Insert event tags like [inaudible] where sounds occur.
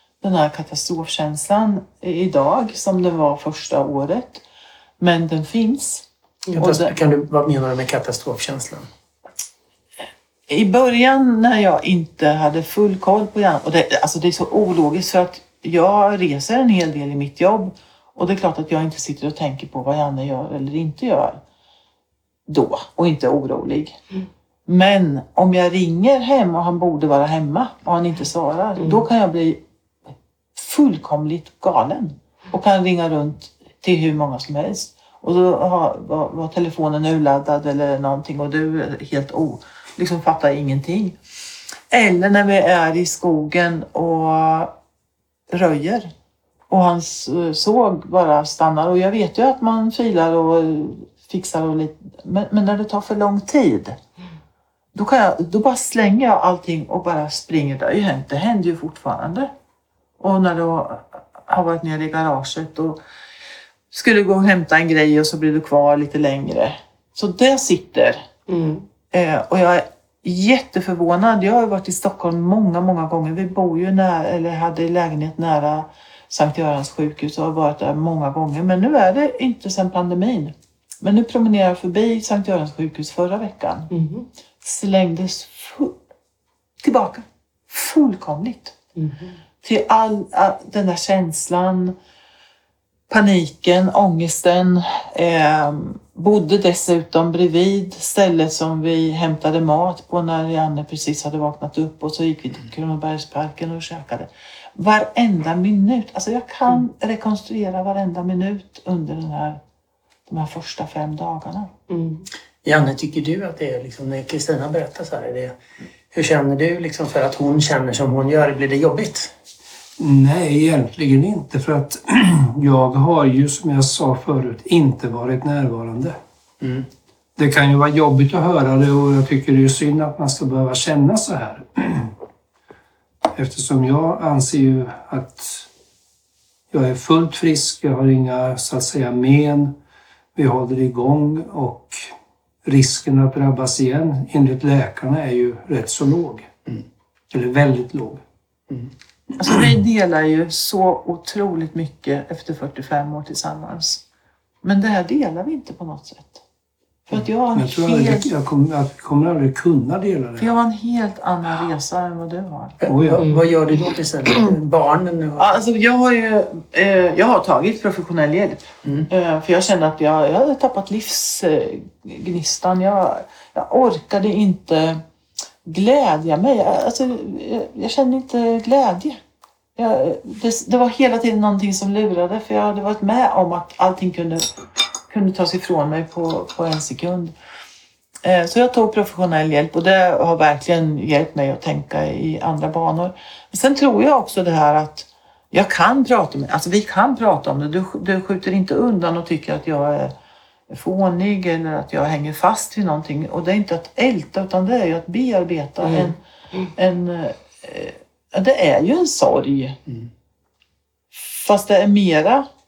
den här katastrofkänslan idag som det var första året. Men den finns. Katastrof, kan du, vad menar du med katastrofkänslan? I början när jag inte hade full koll på hjärnan, och det, alltså det är så ologiskt för att jag reser en hel del i mitt jobb och det är klart att jag inte sitter och tänker på vad Janne gör eller inte gör då och inte är orolig. Men om jag ringer hem och han borde vara hemma och han inte svarar, då kan jag bli fullkomligt galen och kan ringa runt till hur många som helst. Och då har, var, var telefonen urladdad eller någonting och du är helt o, liksom fattar ingenting. Eller när vi är i skogen och röjer och hans eh, såg bara stannar. Och jag vet ju att man filar och fixar och lite, men, men när det tar för lång tid då, kan jag, då bara slänger jag allting och bara springer. Det har ju hänt, det händer ju fortfarande. Och när du har varit nere i garaget och skulle gå och hämta en grej och så blir du kvar lite längre. Så det sitter. Mm. Eh, och jag är jätteförvånad. Jag har varit i Stockholm många, många gånger. Vi bor ju nära, eller hade lägenhet nära Sankt Görans sjukhus och har varit där många gånger. Men nu är det inte sedan pandemin. Men nu promenerar jag förbi Sankt Görans sjukhus förra veckan. Mm. Slängdes full, tillbaka. Fullkomligt. Mm. Till all, all den där känslan, paniken, ångesten. Eh, bodde dessutom bredvid stället som vi hämtade mat på när Janne precis hade vaknat upp och så gick vi till Kronobergsparken och käkade. Varenda minut, alltså jag kan rekonstruera varenda minut under den här, de här första fem dagarna. Mm. Janne, tycker du att det är liksom, när Kristina berättar så här, är det, hur känner du liksom för att hon känner som hon gör? Blir det jobbigt? Nej, egentligen inte för att [clears throat] jag har ju som jag sa förut inte varit närvarande. Mm. Det kan ju vara jobbigt att höra det och jag tycker det är synd att man ska behöva känna så här. [clears throat] Eftersom jag anser ju att jag är fullt frisk, jag har inga så att säga men. Vi håller igång och risken att drabbas igen enligt läkarna är ju rätt så låg. Eller väldigt låg. Alltså vi delar ju så otroligt mycket efter 45 år tillsammans. Men det här delar vi inte på något sätt. För att jag har en, Jag tror aldrig, helt, jag kommer, jag kommer aldrig kunna dela för det. jag har en helt annan resa än vad du har. Oh ja. Vad- Vad gör du då Kristina? Barnen? Och... Ja, Alltså jag har ju eh, jag har tagit professionell hjälp. Mm. Eh, för jag kände att jag, jag hade tappat livsgnistan. Jag, jag orkade inte glädja mig. Jag- Alltså, jag, jag kände inte glädje. Jag, det, det var hela tiden någonting som lurade för jag hade varit med om att allting kunde, kunde tas ifrån mig på, på en sekund. Eh, Så jag tog professionell hjälp och det har verkligen hjälpt mig att tänka i andra banor. Men sen tror jag också det här att jag kan prata om alltså vi kan prata om det. Du, du skjuter inte undan och tycker att jag är fånig eller att jag hänger fast vid någonting. Och det är inte att älta utan det är ju att bearbeta en, en eh, det är ju en sorg. Fast det är mera